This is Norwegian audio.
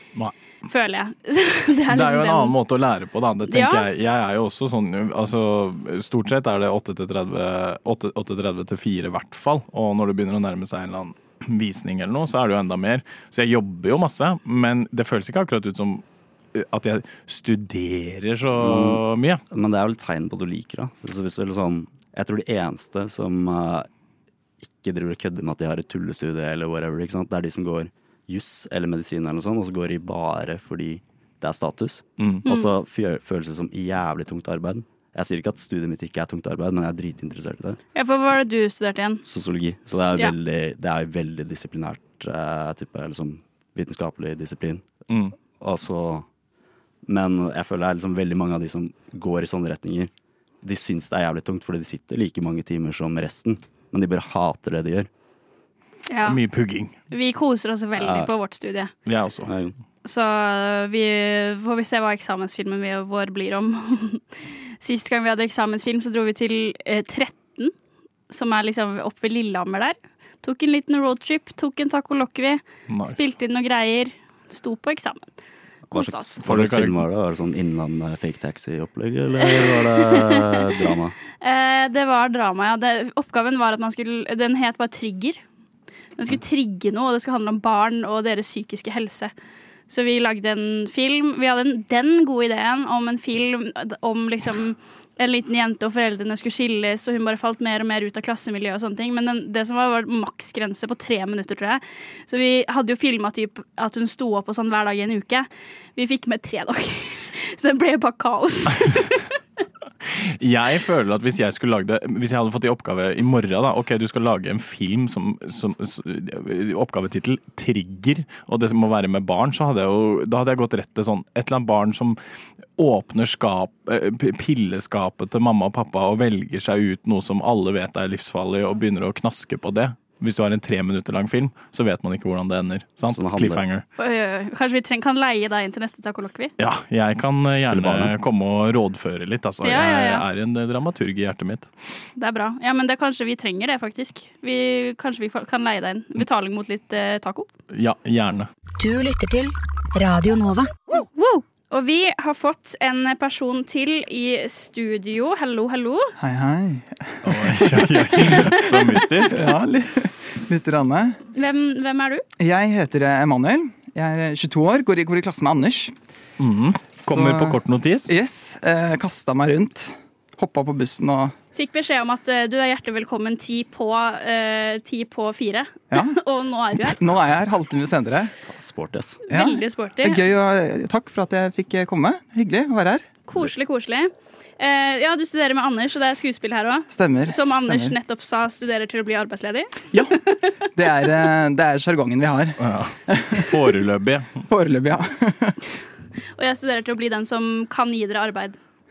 Nei. føler jeg. Så det, er Det er jo en liksom den- annen måte å lære på, da. Det tenker Ja. jeg. Jeg er jo også sånn altså, Stort sett er det 8 til 30 8 8.30 til 4 i hvert fall. Og når det begynner å nærme seg en eller annen visning eller noe, så er det jo enda mer. Så jeg jobber jo masse, men det føles ikke akkurat ut som eh, at jeg studerer så mye. Men det er vel et tegn på at du liker det. Så hvis du er litt sånn, jeg tror de eneste som eh, ikke driver og kødder med at de har et tullestudie eller whatever, ikke sant? det er de som går juss eller medisin eller noe sånt, og så går de bare fordi det er status. Mm. Og så fjø- føles det som jævlig tungt arbeid. Jeg sier ikke at studiet mitt ikke er tungt arbeid, men jeg er dritinteressert i det. Ja, for hva var det du studerte igjen? Sosiologi. Så det er Ja. veldig, det er veldig disiplinært eh, type liksom, vitenskapelig disiplin. Mm. Og så- Altså, men jeg føler det er liksom veldig mange av de som går i sånne retninger, de syns det er jævlig tungt fordi de sitter like mange timer som resten, men de bare hater det de gjør. Ja. Mye pugging. Vi koser oss veldig Ja. på vårt studie. Jeg også. Det er jo- Så vi får vi se hva eksamensfilmen vi- vår blir om. Sist gang vi hadde eksamensfilm, så dro vi til eh, 13, som er liksom oppe ved Lillehammer der. Tok en liten roadtrip, tok en taco lockvi, Nice. spilte inn noen greier. Sto på eksamen. Hva Kosa oss. slags, Får hva dere slags film var det? Var det sånn innland fake taxi-opplegg, eller var det drama? Eh, det var drama, ja. Det, oppgaven var at man skulle Den het bare Trigger. Den skulle trigge noe, og det skulle handle om barn og deres psykiske helse. Så vi lagde en film. Vi hadde en, den gode ideen om en film om liksom en liten jente og foreldrene skulle skilles, og hun bare falt mer og mer ut av klassemiljøet og sånne ting. Men den, det som var, var maksgrense på tre minutter, tror jeg. Så vi hadde jo filma at hun sto opp og sånn hver dag i en uke. Vi fikk med tre dager. Så det ble bare kaos. Jeg føler at hvis jeg skulle lage det Hvis jeg hadde fått i oppgave i morgen da Ok, du skal lage en film som, som, s- Oppgavetittel Trigger Og det som må være med barn Så hadde jeg jo Da hadde jeg gått rett til sånn Et eller annet barn som åpner skap, eh, p- pilleskapet til mamma og pappa Og velger seg ut noe som alle vet er livsfarlig Og begynner å knaske på det Hvis du har en tre minutter lang film Så vet man ikke hvordan det ender sant? Så det handler- Cliffhanger Oi, oi, oi. Kanskje vi treng, kan leie deg inn til neste takolokvi? Ja, jeg kan eh, Spille gjerne barnet. komme og rådføre litt altså. Ja, ja, ja. Jeg er en eh, dramaturg i hjertet mitt Det er bra. Ja, men det, kanskje vi trenger det, faktisk. Vi, kanskje vi fa- kan leie deg inn. Betaling mot litt eh, taco. Ja, gjerne Du lytter til Radio Nova. Wow! Og vi har fått en person til i studio. Hallo, hallo. Hei, hei. Så mystisk. Ja, litt, litt ranne. Hvem, hvem er du? Jeg heter eh, Emanuel. Jeg er 22 år, går i, går i klasse med Anders. Kommer Så- på kort notis. Yes, eh, Kasta meg rundt. Hoppa på bussen og Fikk beskjed om at eh, du er hjertelig velkommen ti på, eh, ti på fire. Ja. Og nå er du her. Nå er jeg her halvtime senere. Sporty, ass. Ja. Veldig Det sporty. er gøy å, Takk for at jeg fikk eh, komme. Hyggelig å være her. Koselig, koselig. Eh, ja, du studerer med Anders, og det er skuespill her òg. Stemmer. Som Anders Stemmer. nettopp sa, studerer til å bli arbeidsledig. Ja. Det er, eh, det er sjargongen vi har. Foreløpig. Foreløpig, ja. Og jeg studerer til å bli den som kan gi dere arbeid.